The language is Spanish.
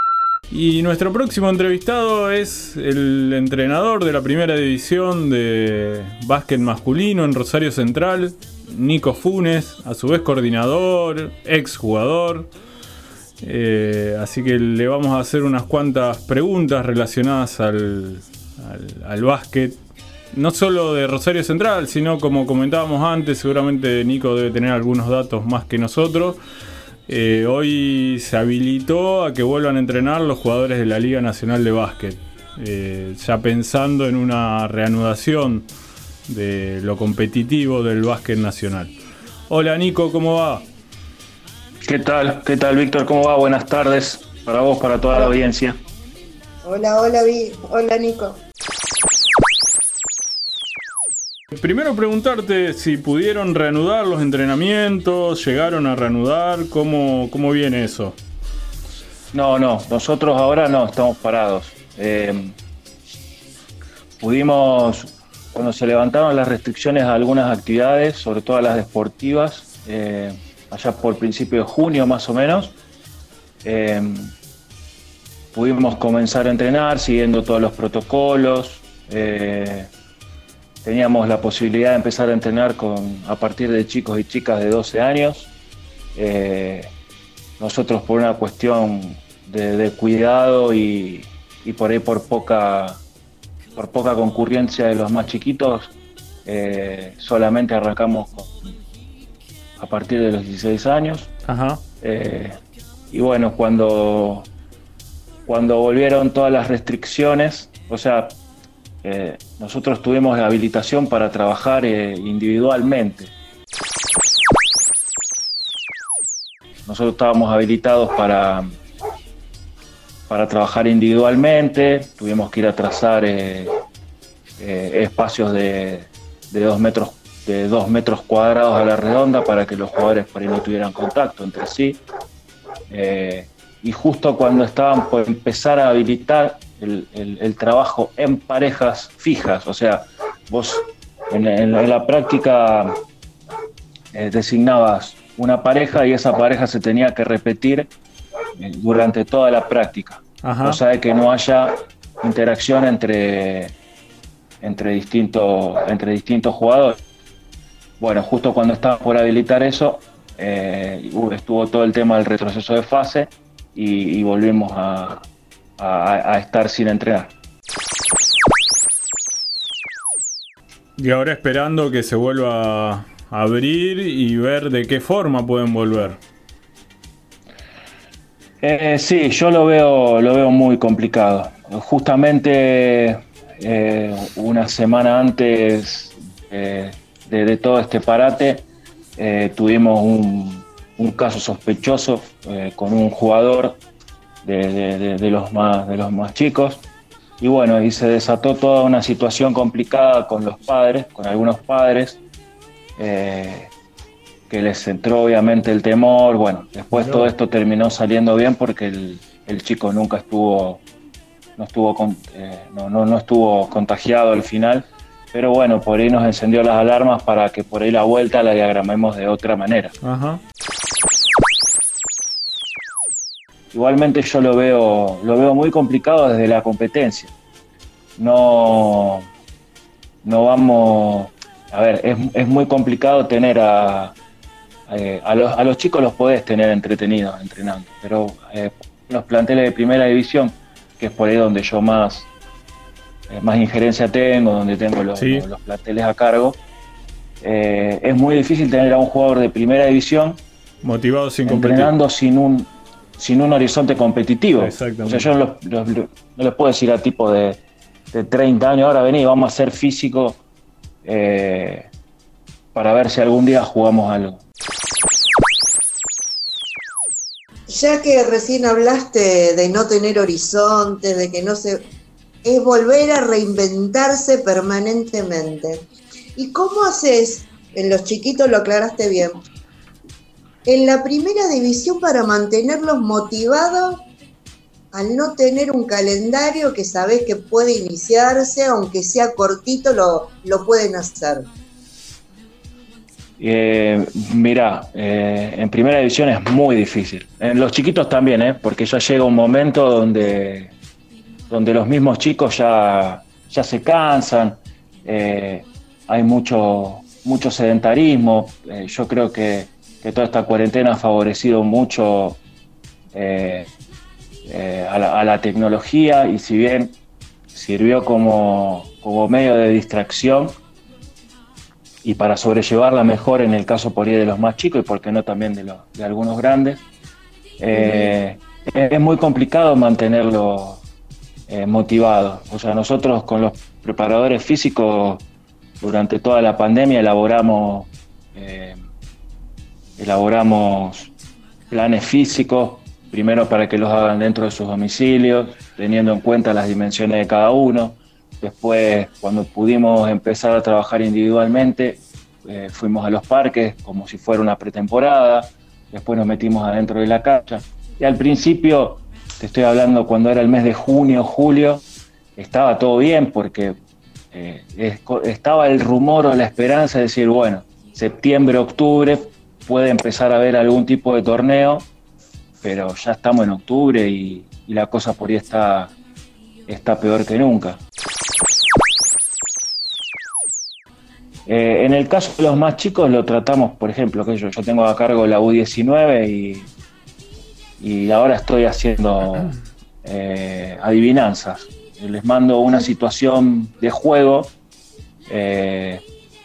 Y nuestro próximo entrevistado es el entrenador de la primera división de básquet masculino en Rosario Central, Nico Funes, a su vez coordinador, ex jugador. Eh, así que le vamos a hacer unas cuantas preguntas relacionadas al, al, básquet. No solo de Rosario Central, sino como comentábamos antes, seguramente Nico debe tener algunos datos más que nosotros. Eh, hoy se habilitó a que vuelvan a entrenar los jugadores de la Liga Nacional de Básquet. Eh, ya pensando en una reanudación de lo competitivo del básquet nacional. Hola Nico, ¿cómo va? ¿Qué tal? ¿Qué tal Víctor? ¿Cómo va? Buenas tardes para vos, para toda la audiencia. Hola, hola, Vi. Hola Nico. Primero preguntarte si pudieron reanudar los entrenamientos, llegaron a reanudar, ¿cómo, cómo viene eso? No, no, nosotros ahora no, estamos parados. Eh, pudimos, cuando se levantaron las restricciones a algunas actividades, sobre todo a las deportivas, eh, allá por principio de junio más o menos, eh, pudimos comenzar a entrenar siguiendo todos los protocolos teníamos la posibilidad de empezar a entrenar con, a partir de chicos y chicas de 12 años. Eh, nosotros por una cuestión de, cuidado y, por ahí por poca, por poca concurrencia de los más chiquitos, eh, solamente arrancamos a partir de los 16 años. Eh, y bueno, cuando, cuando volvieron todas las restricciones, o sea, nosotros tuvimos la habilitación para trabajar eh, individualmente. Nosotros estábamos habilitados para, para trabajar individualmente, tuvimos que ir a trazar eh, espacios de, dos metros, de dos metros cuadrados a la redonda para que los jugadores por ahí no tuvieran contacto entre sí. y justo cuando estaban por empezar a habilitar, el, trabajo en parejas fijas, o sea, vos en, la práctica eh, designabas una pareja y esa pareja se tenía que repetir eh, durante toda la práctica, o cosa de que no haya interacción entre, entre, distintos, entre distintos jugadores. Bueno, justo cuando estaba por habilitar eso, eh, estuvo todo el tema del retroceso de fase y volvimos a, a, estar sin entrenar. Y ahora esperando que se vuelva a abrir y ver de qué forma pueden volver. Eh, sí, yo lo veo, lo veo muy complicado. Justamente eh, una semana antes eh, de, todo este parate tuvimos un, un, caso sospechoso con un jugador de, los más, de los más chicos. Y bueno, y se desató toda una situación complicada con los padres, con algunos padres, eh, que les entró obviamente el temor. Bueno, después todo esto terminó saliendo bien porque el, chico nunca estuvo, no estuvo, eh, no, no, estuvo contagiado al final. Pero bueno, por ahí nos encendió las alarmas para que por ahí la vuelta la diagramemos de otra manera. Ajá. Igualmente yo lo veo, lo veo muy complicado desde la competencia. No, no vamos, a ver, es, muy complicado tener a, eh, a, los, a, los, chicos los podés tener entretenidos entrenando, pero eh, los planteles de primera división, que es por ahí donde yo más, eh, más injerencia tengo, donde tengo los, los, planteles a cargo, es muy difícil tener a un jugador de primera división motivado sin entrenando sin un sin un horizonte competitivo. O sea, yo no, les puedo decir a tipo de, 30 años, ahora vení, vamos a ser físico eh, para ver si algún día jugamos algo. Ya que recién hablaste de no tener horizonte, de que no se... es volver a reinventarse permanentemente. ¿Y cómo haces? En los chiquitos lo aclaraste bien en la primera división para mantenerlos motivados al no tener un calendario que sabes que puede iniciarse, aunque sea cortito, lo, lo pueden hacer. Eh, mira, eh, en primera división es muy difícil. En los chiquitos también, ¿eh? porque ya llega un momento donde, donde los mismos chicos ya, ya se cansan, eh, hay mucho, mucho sedentarismo. yo creo que, toda esta cuarentena ha favorecido mucho a la, a, la, tecnología y si bien sirvió como, como medio de distracción, y para sobrellevarla mejor en el caso por ahí de los más chicos y por qué no también de, los, de algunos grandes. Eh, es muy complicado mantenerlo eh, motivado. O sea, nosotros con los preparadores físicos durante toda la pandemia elaboramos, eh, elaboramos planes físicos, primero para que los hagan dentro de sus domicilios, teniendo en cuenta las dimensiones de cada uno Después, cuando pudimos empezar a trabajar individualmente, eh, fuimos a los parques como si fuera una pretemporada. Después nos metimos adentro de la cancha. Y al principio, te estoy hablando cuando era el mes de junio, julio, estaba todo bien porque eh, estaba el rumor o la esperanza de decir, bueno, septiembre, octubre puede empezar a haber algún tipo de torneo, pero ya estamos en octubre y, la cosa por ahí está, está peor que nunca. Eh, en el caso de los más chicos lo tratamos, por ejemplo, que yo, yo tengo a cargo la U19 y, y ahora estoy haciendo eh, adivinanzas. Les mando una situación de juego, eh,